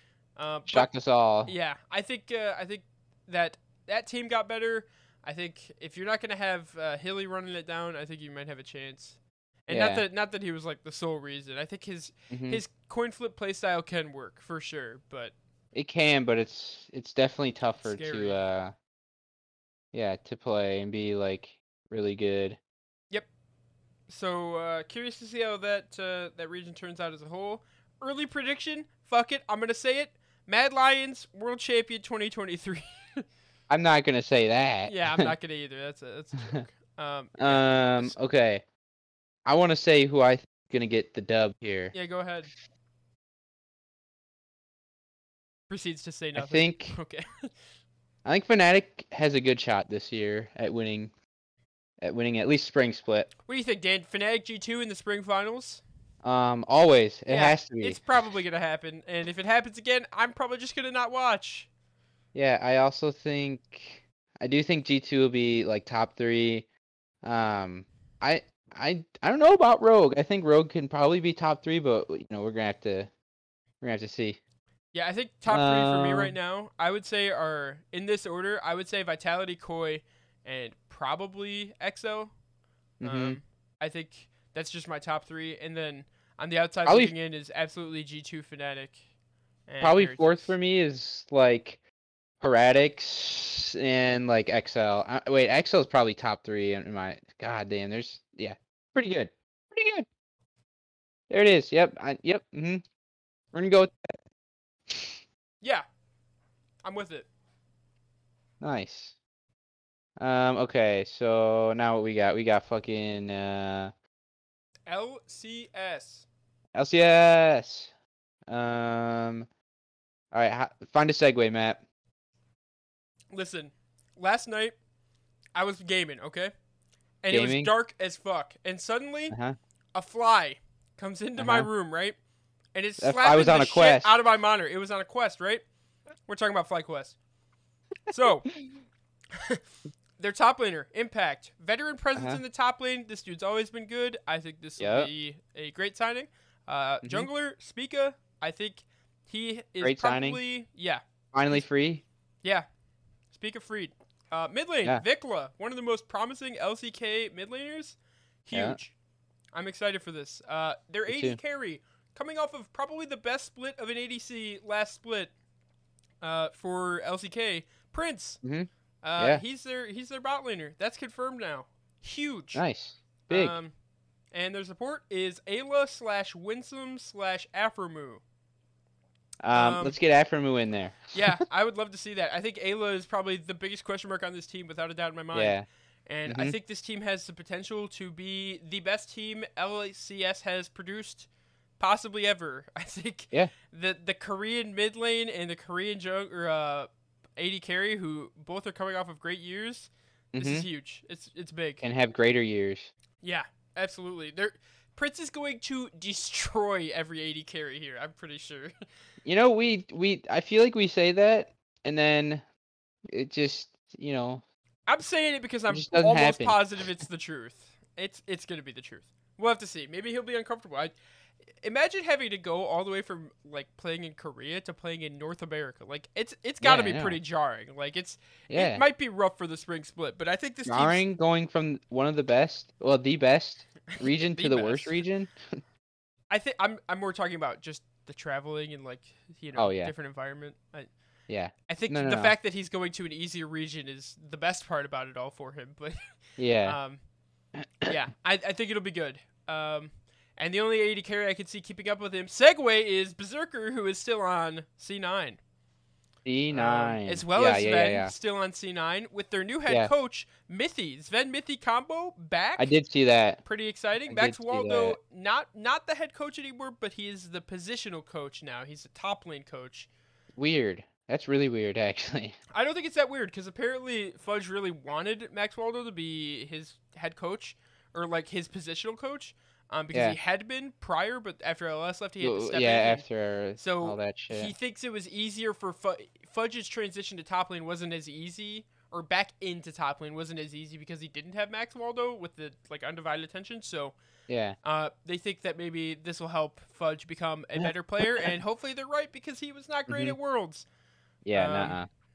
uh, but- Shocked us all. yeah, I think uh, I think that that team got better. I think if you're not gonna have uh, Hilly running it down, I think you might have a chance. And not Yeah. that not that he was like the sole reason. I think his Mhm. his coin flip playstyle can work for sure, but It can, but it's it's definitely tougher Scary. to uh yeah, to play and be like really good. so uh, curious to see how that uh, that region turns out as a whole. Early prediction, fuck it, I'm gonna say it. Mad Lions World Champion 2023. I'm not going to say that. yeah, I'm not gonna either. That's a that's a joke. Um, um s- okay. I want to say who I th- going to get the dub here. yeah, go ahead. Proceeds to say I nothing. think Okay. I think Fnatic has a good shot this year at winning at winning at least spring split. What do you think, Dan? Fnatic G2 in the spring finals? Um always it Yeah, has to be. It's probably going to happen. And if it happens again, I'm probably just going to not watch. Yeah, I also think I do think G2 will be like top 3. Um I I I don't know about Rogue. I think Rogue can probably be top 3, but you know, we're going to have to we're going to have to see. Yeah, I think top three for me right Um, now, I would say are in this order. I would say Vitality, Koi, and probably EXO. Mhm. Um, I think that's just my top three. And then on the outside Probably- looking in is absolutely G2 Fnatic. and probably Heretics. fourth for me is like Heretics and like XL. Uh, wait, XL is probably top 3 in in my god damn, there's yeah, pretty good. Pretty good. There it is. Yep. I, yep. Mhm. We're going to go with Yeah, I'm with it. Nice. Um. Okay. So now what we got? We got fucking uh, LCS. LCS. Um. All right. ho- find a segue, Matt. Listen, last night I was gaming, okay? And it Gaming? was dark as fuck. And suddenly Uh-huh. a fly comes into my Uh-huh. room, right? And it's That slapping fly was on the a quest. shit out of my monitor. It was on a quest, right? We're talking about Fly Quest. So, their top laner, Impact. Veteran presence Uh-huh. in the top lane. This dude's always been good. I think this will Yep. be a great signing. Uh, Mhm. Jungler, Spica. I think he is Great probably signing. yeah. Finally free. Yeah. Speak of Freed. Uh, mid lane, Yeah. Vikla, one of the most promising LCK mid laners. Huge. Yeah. I'm excited for this. Uh, their Me AD too. carry, coming off of probably the best split of an ADC last split uh, for LCK, Prince. Mhm. Uh, Yeah. He's their he's their bot laner. That's confirmed now. Huge. Nice. Big. Um, and their support is Ayla slash Winsome slash Aframu. um, um, Let's get Afremu in there. Yeah, I would love to see that. I think Ayla is probably the biggest question mark on this team, without a doubt in my mind. Yeah. And I Mhm. think this team has the potential to be the best team LCS has produced possibly ever. I think Yeah. the the Korean mid lane and the Korean jung- or, uh, AD carry, who both are coming off of great years, this hmm is huge. It's it's big. And have greater years. yeah, absolutely. They're, Prince is going to destroy every AD carry here. I'm pretty sure. You know, we we I feel like we say that, and then it just you know I'm saying it because I'm just doesn't almost happen. positive it's the truth. It's it's gonna be the truth. We'll have to see. Maybe he'll be uncomfortable. I imagine having to go all the way from like playing in Korea to playing in North America. Like it's it's gotta Yeah, I be know. pretty jarring. Like it's yeah. it might be rough for the spring split, but I think this team's Jarring going from one of the best, well, the best region The to the worst best. region. I think I'm I'm more talking about just the traveling and like you know Oh, yeah. different environment. I Yeah, I think No, no, the no. fact that he's going to an easier region is the best part about it all for him, but yeah. Um, yeah, I, I think it'll be good. Um, and the only AD carry I could see keeping up with him, Segway, is Berserker, who is still on C9. C Um, nine, as well yeah, as yeah, Sven, yeah, yeah. still on C9, with their new head Yeah. coach, Mithy. Sven Mithy combo back. I did see that. Pretty exciting. I Max did see Waldo, not not the head coach anymore, but he is the positional coach now. He's the top lane coach. Weird. That's really weird, actually. I don't think it's that weird because apparently Fudge really wanted Max Waldo to be his head coach or like his positional coach, um, because he Yeah. had been prior, but after LS left, he had to Well, step yeah, in. and after So, all that shit. He thinks it was easier for Fu- Fudge's transition to top lane wasn't as easy, or back into top lane wasn't as easy because he didn't have Max Waldo with the like undivided attention. So yeah, uh, they think that maybe this will help Fudge become a better player, and hopefully they're right because he was not great Mhm. at Worlds. yeah, um, nuh-uh.